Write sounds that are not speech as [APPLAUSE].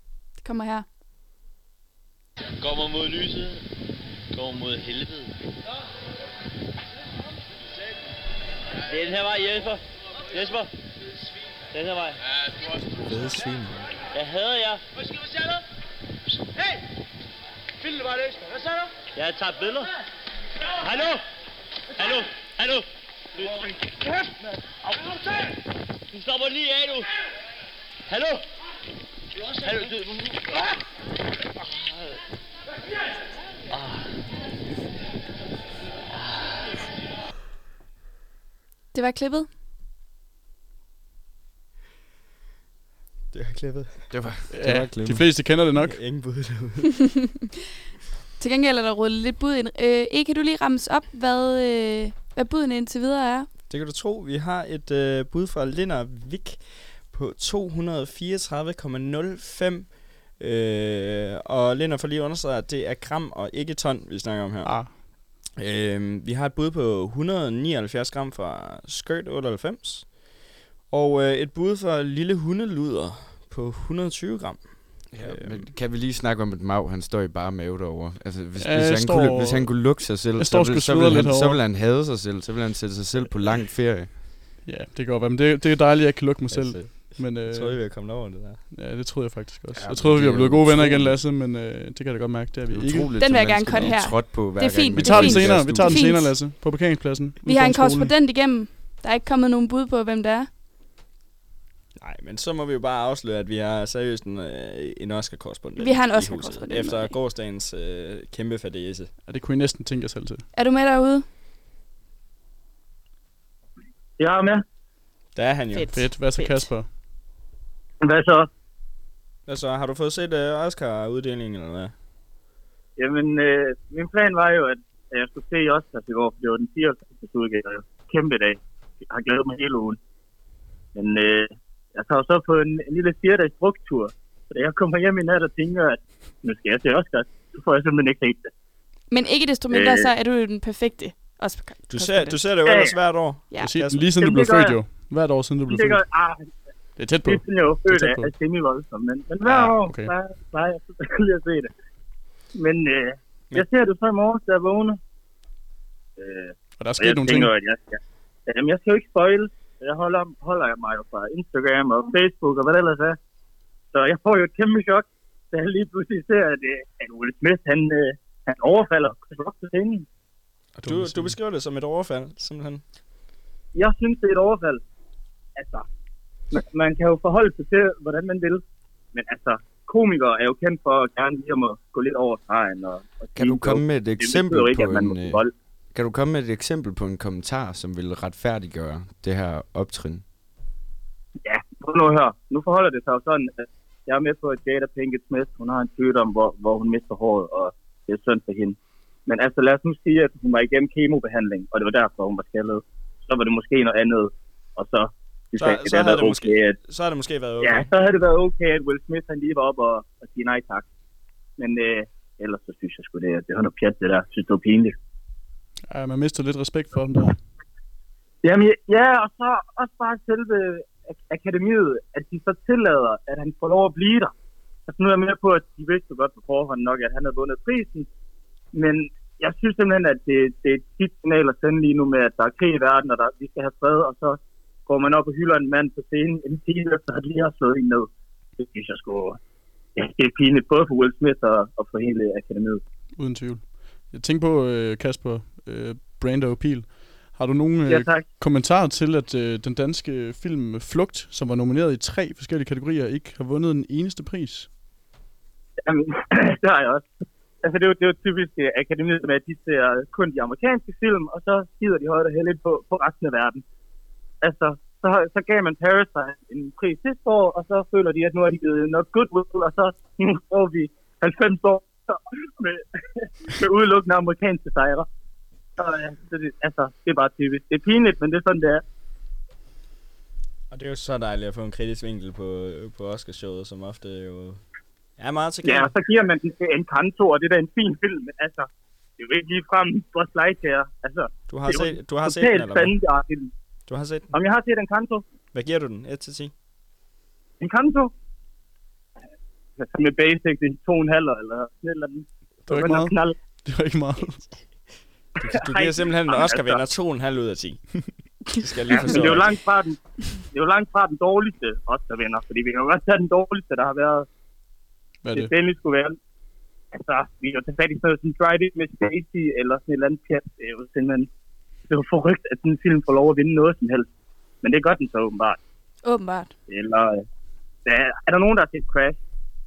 Det kommer her. Kommer mod lyset. Kommer mod helvede. Det er den her vej, Jesper. Jesper. Den her vej. Fede svin. Jeg hader jer. Hvad skal du sige Hey! Film det bare. Hvad sagde du? Jeg har taget billeder. Hallo? Hallo? Hallo? Du stopper lige af, du. Hallo? Hallo? Du... Det var klippet. Det er klippet. Det var, det Ja, var klippet. de fleste kender det nok. Ingen bud derude. [LAUGHS] Til gengæld er der rullet lidt bud ind. Øh, e, kan du lige rammes op, hvad, øh, hvad budene indtil videre er? Det kan du tro. Vi har et øh, bud fra Linder Vik på 234,05. Øh, og Linder får lige understreget, at det er gram og ikke ton, vi snakker om her. Ah, Øh, vi har et bud på 179 gram fra Skirt 98. Og øh, et bud for Lille Hundeluder på 120 gram. Ja, Øhm. men kan vi lige snakke om, at Mav, han står i bare mave derovre? Altså, hvis, Ja, hvis, jeg han, står- kunne, hvis han kunne lukke sig selv, jeg så, står vil, sgu så, sveder vil lidt han, så herovre. vil han hade sig selv. Så vil han sætte sig selv på lang ferie. ja, det kan godt være. Men det, det er dejligt, at jeg kan lukke mig selv. Men, jeg øh, troede, vi var kommet over det der. ja, det troede jeg faktisk også. Ja, jeg troede, vi det var er blevet gode venner igen. Lasse, men øh, det kan jeg da godt mærke, det er vi Det er ikke. utroligt, Den vil jeg gerne blive her. Trådt på, hver Det er gang fint, man Vi tager er den senere. Vi tager den senere, Lasse. På parkeringspladsen. Vi har en korrespondent igennem. Der er ikke kommet nogen bud på, hvem det er. Nej, men så må vi jo bare afsløre, at vi har seriøst en, øh, en Oscar-korrespondent. Vi har en Oscar-korrespondent Efter gårdsdagens øh, kæmpe fadese. Ja, det kunne I næsten tænke jer selv til. Er du med derude? Jeg er med. Der er han jo. Fedt. Fedt. Hvad så, Fedt. Kasper? Hvad så? Hvad så, har du fået set øh, Oscar-uddelingen, eller hvad? Jamen, øh, min plan var jo, at at jeg skulle se Oscars i går, for det var den 54. udgave. Kæmpe dag. Jeg har glædet mig hele ugen. Men øh, jeg tager så på en, en lille fire dages brugtur. Så da jeg kommer hjem i nat og tænker, at nu skal jeg se Oscars, så får jeg simpelthen ikke set det. Men ikke desto mindre, Øh. så er du jo den perfekte Oscar. Du ser, du ser det jo Ja, ellers hvert år. Ja. Præcis, Kasper. lige siden du Jamen, blev det gør født jeg. jo. Hvert år siden du blev Det født. gør, ah, Det er tæt på. det er jeg jo født af, på. af semi-voldsomt, men, men hver Ah, år, okay. så plejer jeg [LAUGHS] selvfølgelig at se det. Men øh, jeg ser det så i morges, da jeg vågner. Øh, Og der er sket jeg nogle ting. at jeg skal... Jamen, jeg skal jo ikke spoil. Jeg holder, holder mig jo fra Instagram og Facebook og hvad det ellers er. Så jeg får jo et kæmpe chok, da jeg lige pludselig ser, at, øh, at Will Smith, han, øh, han overfalder Chris Rock scenen. Du, du beskriver det som et overfald, simpelthen. Jeg synes, det er et overfald. Altså, man, man kan jo forholde sig til, hvordan man vil. Men altså, komikere er jo kendt for at gerne lige at må gå lidt over stregen. Og, og Kan du komme med et Det eksempel ikke, på at man må en, øh, vold. Kan du komme med et eksempel på en kommentar, som vil retfærdiggøre det her optrin? Ja, prøv nu at høre. Nu forholder det sig jo sådan, at jeg er med på, at Jada Pinkett Smith, hun har en sygdom, hvor, hvor hun mister håret, og det er synd for hende. Men altså, lad os nu sige, at hun var igennem kemobehandling, og det var derfor, hun var skaldet. Så var det måske noget andet, og så Så, at så, det havde havde det måske, okay, at, så har det måske været okay. ja, så havde det været okay, at Will Smith han lige var op og, og sige nej tak. Men øh, ellers så synes jeg sgu, det, det var noget pjat, det der. Jeg synes, det var pinligt. Ja, man mister lidt respekt for dem der. Jamen, ja, og så også bare selve ak- akademiet, at de så tillader, at han får lov at blive der. Altså, nu er jeg med på, at de vidste godt på forhånd nok, at han havde vundet prisen. Men jeg synes simpelthen, at det, det er et tit signal at sende lige nu med, at der er krig i verden, og der, vi skal have fred, og så går man op og hylder en mand på scenen en time efter, at lige har slået en ned. Det synes jeg sgu... Ja, det er pinligt, både for Will Smith og, og for hele akademiet. Uden tvivl. Jeg tænker på, øh, Kasper, øh, Brando Pil. Har du nogen øh, Ja, tak. kommentarer til, at øh, den danske film Flugt, som var nomineret i tre forskellige kategorier, ikke har vundet en eneste pris? Jamen, [CLEARS THROAT] det har jeg også. Altså, det er jo, det er jo typisk uh, akademiet med, at de ser kun de amerikanske film, og så skider de højt og heldigt på, på resten af verden. Altså, så, så gav man Parasite en pris sidste år, og så føler de, at nu har de givet nok goodwill, og så [LAUGHS] får vi 90 år med, [LAUGHS] med udelukkende amerikanske sejre. Så, ja, så det, altså, det er bare typisk. Det er pinligt, men det er sådan, det er. Og det er jo så dejligt at få en kritisk vinkel på, på Oscarshowet, som ofte jo er meget til Ja, og så giver man den til Encanto, og det er da en fin film, men altså, det er jo ikke lige frem Buzz Lightyear. Altså, Du har er jo set- du har en set den, eller hvad? Du har set den. Om jeg har set Encanto? Hvad giver du den? 1 til 10? Encanto? Altså med basic, det er to og en halv, eller sådan et eller andet. Det var ikke meget. Knald. Det var ikke meget. Du, du giver simpelthen en Jamen, Oscar-vinder altså. 2,5 ud af 10. [LAUGHS] Det skal jeg lige Ja, men forstå. det er jo langt fra den, det er jo langt fra den dårligste Oscar-vinder, fordi vi kan jo godt tage den dårligste, der har været. Hvad er det? det endelig skulle være. Altså, vi er jo til fat i sådan noget som It med Stacy, eller sådan et eller andet pjat. Det er jo simpelthen, det er jo forrygt, at den film får lov at vinde noget som helst. Men det gør den så åbenbart. Åbenbart. Eller, der, er der nogen, der har set Crash?